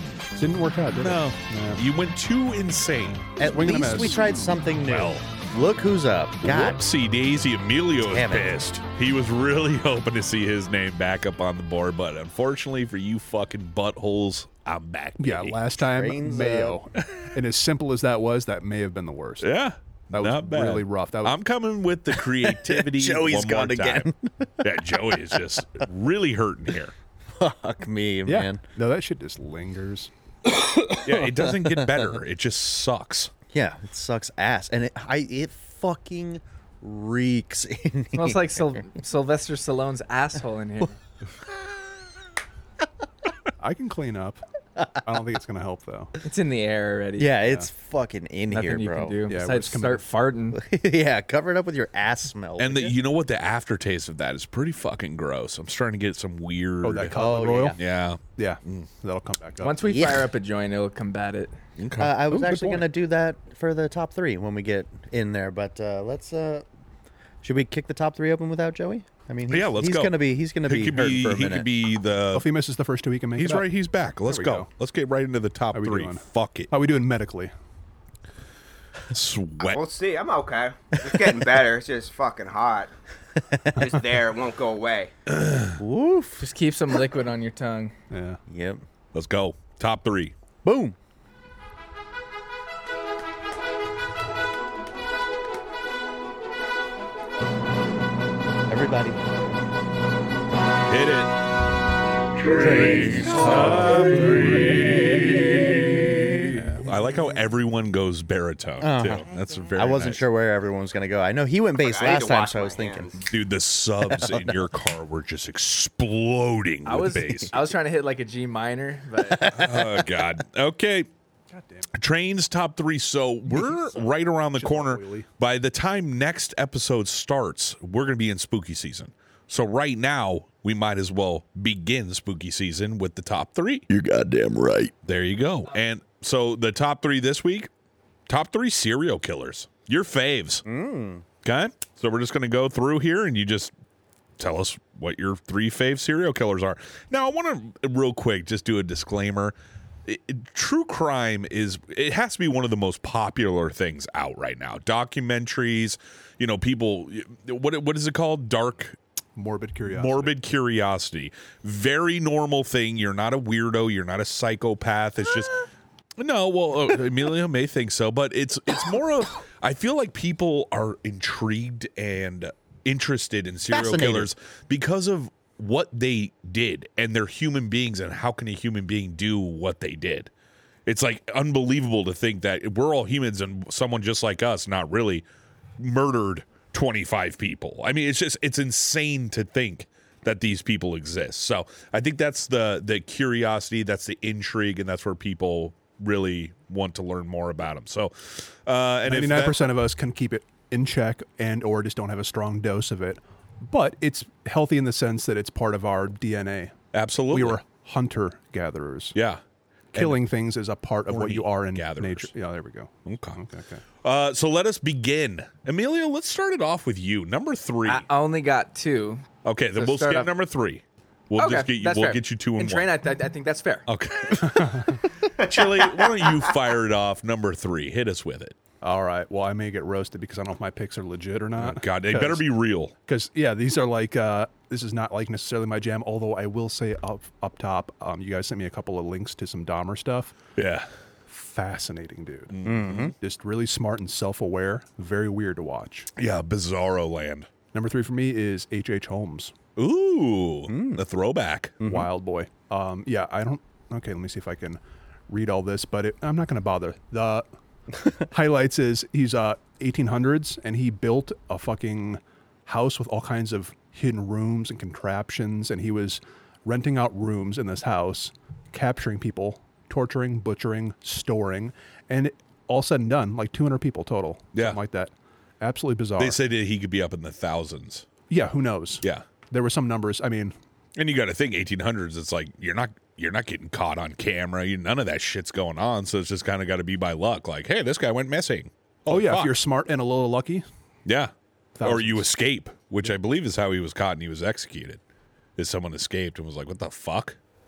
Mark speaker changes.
Speaker 1: Didn't work out, did
Speaker 2: No,
Speaker 1: it? No.
Speaker 2: you went too insane.
Speaker 3: At
Speaker 1: Swing and a
Speaker 3: least we
Speaker 1: miss.
Speaker 3: tried something new.
Speaker 2: Well.
Speaker 3: Look who's up. God.
Speaker 2: Whoopsie Daisy, Emilio is
Speaker 3: Damn it.
Speaker 2: pissed. He was really hoping to see his name back up on the board, but unfortunately for you fucking buttholes, I'm back.
Speaker 1: Yeah,
Speaker 2: baby.
Speaker 1: last time
Speaker 3: Trains
Speaker 1: mayo. and as simple as that was, that may have been the worst.
Speaker 2: Yeah.
Speaker 1: That was
Speaker 2: not bad.
Speaker 1: really rough. That was-
Speaker 2: I'm coming with the creativity.
Speaker 3: Joey's
Speaker 2: one more
Speaker 3: gone again.
Speaker 2: time. yeah, Joey is just really hurting here.
Speaker 3: Fuck me,
Speaker 1: Yeah.
Speaker 3: man.
Speaker 1: No, that shit just lingers.
Speaker 2: Yeah, it doesn't get better. It just sucks.
Speaker 3: Yeah, it sucks ass, and it I it fucking reeks. In
Speaker 4: Smells like Syl- Sylvester Stallone's asshole in here.
Speaker 1: I can clean up. I don't think it's going to help though.
Speaker 4: It's in the air already.
Speaker 3: yeah, it's fucking in
Speaker 4: nothing
Speaker 3: here,
Speaker 4: you
Speaker 3: bro.
Speaker 4: can do
Speaker 1: Yeah,
Speaker 4: besides
Speaker 1: it's coming-
Speaker 4: start farting.
Speaker 3: yeah, cover it up with your ass smell.
Speaker 2: And the, you know what? The aftertaste of that is pretty fucking gross. I'm starting to get some weird.
Speaker 1: Oh, that cod royal.
Speaker 3: yeah.
Speaker 2: yeah.
Speaker 1: Yeah, that'll come back up.
Speaker 4: Once we
Speaker 3: Yeah.
Speaker 4: fire up a joint, it'll combat it.
Speaker 3: Uh, I was
Speaker 2: Oh,
Speaker 1: good
Speaker 3: actually
Speaker 1: point.
Speaker 3: gonna do that for the top three when we get in there, but uh, let's. Uh, should we kick the top three open without Joey? I mean, he's,
Speaker 2: Yeah, let's
Speaker 3: he's
Speaker 2: go.
Speaker 3: gonna be he's gonna
Speaker 2: He
Speaker 3: be
Speaker 2: could
Speaker 3: hurt
Speaker 2: be.
Speaker 3: for a
Speaker 2: He
Speaker 3: minute.
Speaker 2: could be the.
Speaker 1: if he misses the first two, he can make
Speaker 2: He's
Speaker 1: it up.
Speaker 2: right. He's back. Let's
Speaker 1: There we
Speaker 2: go.
Speaker 1: go.
Speaker 2: Let's get right into the top
Speaker 1: How we
Speaker 2: three.
Speaker 1: doing?
Speaker 2: Fuck it.
Speaker 1: How are we doing medically?
Speaker 5: We'll
Speaker 2: Sweat.
Speaker 5: see. I'm okay. It's getting better. It's just fucking hot. It's there. It won't go away.
Speaker 3: Woof.
Speaker 4: Just keep some liquid on your tongue.
Speaker 1: Yeah.
Speaker 3: Yep.
Speaker 2: Let's go. Top three.
Speaker 3: Boom. Everybody.
Speaker 2: Hit it. I like how everyone goes baritone too. That's very.
Speaker 3: Uh-huh. I wasn't
Speaker 2: nice.
Speaker 3: sure where everyone was gonna go. I know he went bass
Speaker 5: I need to
Speaker 3: last time,
Speaker 5: wash
Speaker 3: so I
Speaker 5: my
Speaker 3: was thinking.
Speaker 5: hands.
Speaker 2: Dude, the subs in your car were just exploding with
Speaker 4: I was
Speaker 2: bass.
Speaker 4: I was trying to hit like a G minor, but
Speaker 2: oh God. Okay. Trains top three. So we're right around the corner.
Speaker 1: oily.
Speaker 2: By the time next episode starts, we're going to be in spooky season. So right now, we might as well begin spooky season with the top three. You're goddamn right. There you go. And so the top three this week, top three serial killers, your faves. Okay. So we're just going to go through here and you just tell us what your three fave serial killers are. Now, I want to real quick just do a disclaimer. It- it- true crime is it has to be one of the most popular things out right now. Documentaries, you know, people what what is it called? Dark
Speaker 1: Morbid curiosity.
Speaker 2: morbid curiosity. Very normal thing. You're not a weirdo, you're not a psychopath. It's just no, well, uh, Emilio may think so, but it's it's more of I feel like people are intrigued and interested in serial
Speaker 3: Fascinated.
Speaker 2: killers because of what they did and they're human beings and how can a human being do what they did It's like unbelievable to think that we're all humans and someone just like us, not really, murdered 25 people. I mean, it's just it's insane to think that these people exist. So I think that's the the curiosity, that's the intrigue, and that's where people really want to learn more about them. So, uh, and if
Speaker 1: Ninety-nine
Speaker 2: that-
Speaker 1: percent of us can keep it in check, and or just don't have a strong dose of it. But it's healthy in the sense that it's part of our DNA.
Speaker 2: absolutely,
Speaker 1: We were hunter gatherers.
Speaker 2: yeah.
Speaker 1: Killing things is a part of what you
Speaker 2: horny
Speaker 1: are in
Speaker 2: gatherers.
Speaker 1: nature. Yeah, there we go.
Speaker 2: Okay.
Speaker 1: okay.
Speaker 2: Uh, so let us begin, Emilio. Let's start it off with you, number three.
Speaker 4: I only got two.
Speaker 2: okay, then
Speaker 4: Ah, so
Speaker 2: we'll
Speaker 4: start
Speaker 2: skip
Speaker 4: off-
Speaker 2: number three. We'll
Speaker 4: okay,
Speaker 2: just get you.
Speaker 4: that's
Speaker 2: We'll
Speaker 4: fair.
Speaker 2: get you two and,
Speaker 4: and train.
Speaker 2: one. Uh,
Speaker 4: I, th- I think that's fair.
Speaker 2: okay. Chili, why don't you fire it off? Number three, hit us with it.
Speaker 1: All right. Well, I may get roasted because I don't know if my picks are legit or not.
Speaker 2: Oh, God, they better be real.
Speaker 1: because yeah, these are like uh, this is not like necessarily my jam. Although I will say up up top, um, you guys sent me a couple of links to some Dahmer stuff.
Speaker 2: Yeah.
Speaker 1: Fascinating dude, mm-hmm. just really smart and self aware. Very weird to watch.
Speaker 2: Yeah. Bizarro land.
Speaker 1: Number three for me is H. H. Holmes,
Speaker 2: Ooh, the throwback.
Speaker 1: Wild Boy. Um, yeah, I don't. Okay, let me see if I can read all this, but it, I'm not going to bother. The highlights is he's uh 1800s and he built a fucking house with all kinds of hidden rooms and contraptions, and he was renting out rooms in this house, capturing people, torturing, butchering, storing, and all said and done, like 200 people total.
Speaker 2: Yeah.
Speaker 1: something like that. Absolutely bizarre.
Speaker 2: They said that he could be up in the thousands.
Speaker 1: yeah, who knows?
Speaker 2: Yeah.
Speaker 1: There were some numbers. I mean,
Speaker 2: And you got to think 1800s. It's like you're not you're not getting caught on camera. You, none of that shit's going on. So it's just kind of got to be by luck. Like, hey, this guy went missing.
Speaker 1: oh yeah,
Speaker 2: fuck.
Speaker 1: if you're smart and a little lucky,
Speaker 2: Yeah. Or
Speaker 1: Thousands.
Speaker 2: you escape, which I believe is how he was caught and he was executed. Is someone escaped and was like, "What the fuck?"